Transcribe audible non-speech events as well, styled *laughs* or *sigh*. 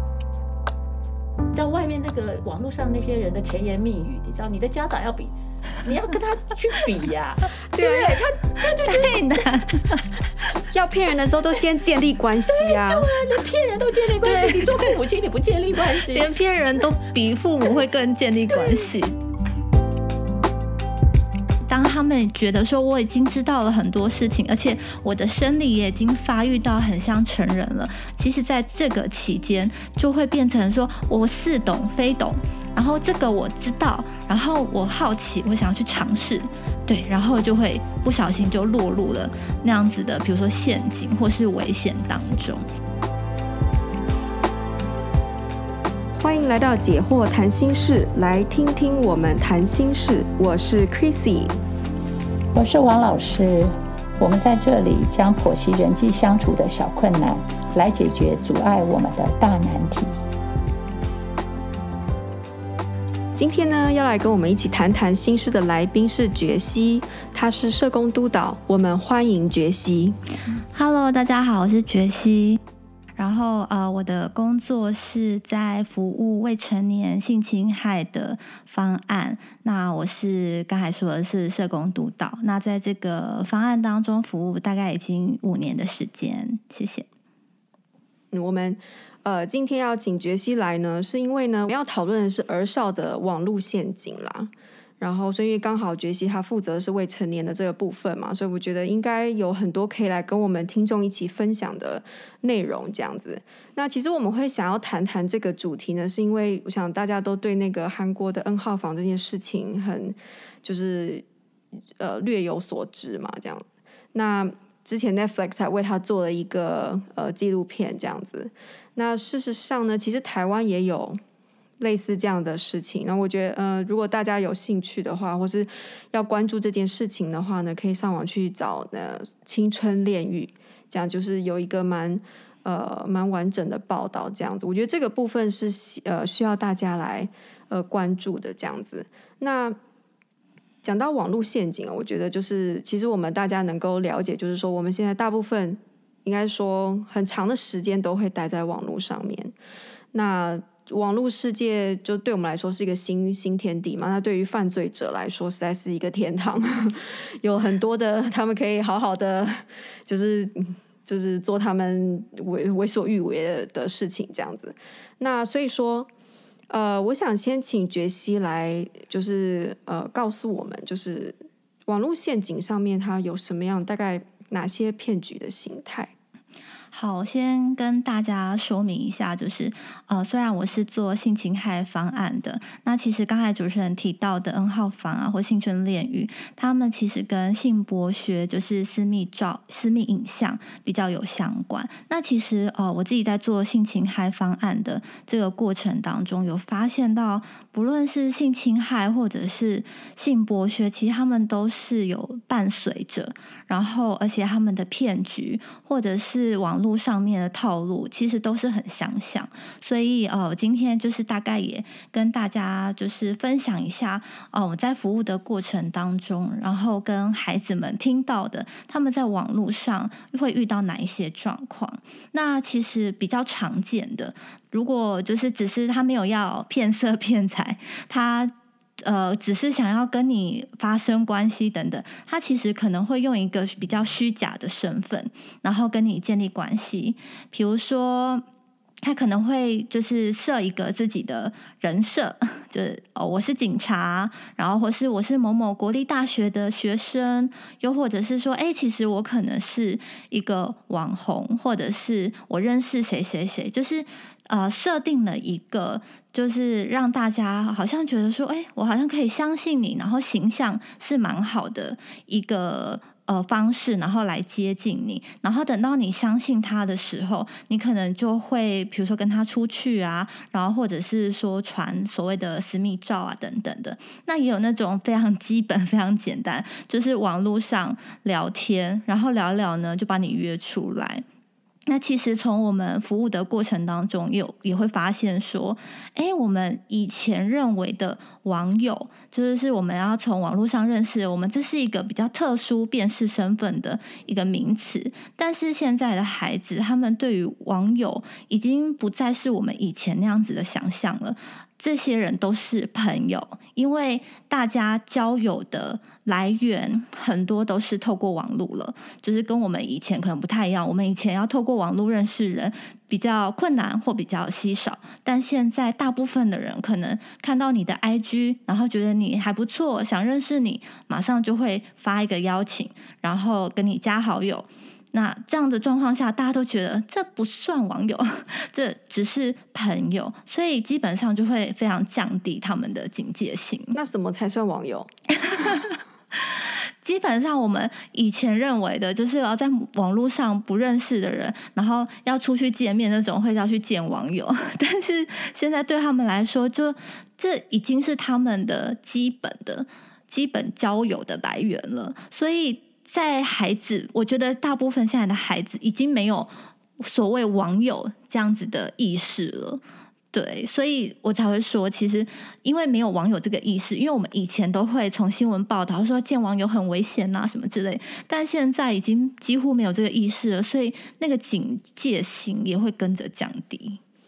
在外面那个网络上那些人的甜言蜜语，你知道，你的家长要比，你要跟他去比呀、*laughs* 啊，对不对？他他就太难，*laughs* 要骗人的时候都先建立关系啊，*laughs* 对，对啊，连骗人都建立关系，你做父母亲你不建立关系，连骗人都比父母会更建立关系。当他们觉得说我已经知道了很多事情，而且我的生理也已经发育到很像成人了，其实在这个期间就会变成说我似懂非懂，然后这个我知道，然后我好奇，我想要去尝试，对，然后就会不小心就落入了那样子的，比如说陷阱或是危险当中。欢迎来到解惑谈心事，来听听我们谈心事。我是 Chrissy，我是王老师。我们在这里将剖析人际相处的小困难，来解决阻碍我们的大难题。今天呢，要来跟我们一起谈谈心事的来宾是觉西，他是社工督导。我们欢迎觉西。Hello，大家好，我是觉西。后呃，我的工作是在服务未成年性侵害的方案。那我是刚才说的是社工督导。那在这个方案当中服务大概已经五年的时间。谢谢。我们呃今天要请杰西来呢，是因为呢我们要讨论的是儿少的网络陷阱啦。然后，所以刚好杰西他负责的是未成年的这个部分嘛，所以我觉得应该有很多可以来跟我们听众一起分享的内容这样子。那其实我们会想要谈谈这个主题呢，是因为我想大家都对那个韩国的 N 号房这件事情很就是呃略有所知嘛，这样。那之前 Netflix 还为他做了一个呃纪录片这样子。那事实上呢，其实台湾也有。类似这样的事情，那我觉得，呃，如果大家有兴趣的话，或是要关注这件事情的话呢，可以上网去找呃青春炼狱，这样就是有一个蛮呃蛮完整的报道这样子。我觉得这个部分是呃需要大家来呃关注的这样子。那讲到网络陷阱啊，我觉得就是其实我们大家能够了解，就是说我们现在大部分应该说很长的时间都会待在网络上面，那。网络世界就对我们来说是一个新新天地嘛，那对于犯罪者来说实在是一个天堂，*laughs* 有很多的他们可以好好的，就是就是做他们为为所欲为的事情这样子。那所以说，呃，我想先请杰西来，就是呃，告诉我们，就是网络陷阱上面它有什么样，大概哪些骗局的形态。好，先跟大家说明一下，就是呃，虽然我是做性侵害方案的，那其实刚才主持人提到的 N 号房啊，或性春炼狱，他们其实跟性剥削，就是私密照、私密影像比较有相关。那其实呃，我自己在做性侵害方案的这个过程当中，有发现到，不论是性侵害或者是性剥削，其实他们都是有伴随着，然后而且他们的骗局或者是网络上面的套路其实都是很相像，所以呃，今天就是大概也跟大家就是分享一下哦，我在服务的过程当中，然后跟孩子们听到的他们在网络上会遇到哪一些状况。那其实比较常见的，如果就是只是他没有要骗色 *laughs* 骗财，他。呃，只是想要跟你发生关系等等，他其实可能会用一个比较虚假的身份，然后跟你建立关系。比如说，他可能会就是设一个自己的人设，就是哦，我是警察，然后或是我是某某国立大学的学生，又或者是说，哎，其实我可能是一个网红，或者是我认识谁谁谁，就是呃，设定了一个。就是让大家好像觉得说，哎，我好像可以相信你，然后形象是蛮好的一个呃方式，然后来接近你，然后等到你相信他的时候，你可能就会比如说跟他出去啊，然后或者是说传所谓的私密照啊等等的。那也有那种非常基本、*laughs* 非常简单，就是网络上聊天，然后聊聊呢就把你约出来。那其实从我们服务的过程当中，有也会发现说，哎，我们以前认为的网友，就是是我们要从网络上认识，我们这是一个比较特殊辨识身份的一个名词。但是现在的孩子，他们对于网友已经不再是我们以前那样子的想象了。这些人都是朋友，因为大家交友的来源很多都是透过网络了，就是跟我们以前可能不太一样。我们以前要透过网络认识人比较困难或比较稀少，但现在大部分的人可能看到你的 IG，然后觉得你还不错，想认识你，马上就会发一个邀请，然后跟你加好友。那这样的状况下，大家都觉得这不算网友，*laughs* 这只是朋友，所以基本上就会非常降低他们的警戒性。那什么才算网友？*laughs* *laughs* 基本上我们以前认为的，就是要在网络上不认识的人，然后要出去见面那种，会要去见网友。*laughs* 但是现在对他们来说，就这已经是他们的基本的、基本交友的来源了，所以。在孩子，我觉得大部分现在的孩子已经没有所谓网友这样子的意识了，对，所以我才会说，其实因为没有网友这个意识，因为我们以前都会从新闻报道说见网友很危险啊什么之类，但现在已经几乎没有这个意识了，所以那个警戒性也会跟着降低。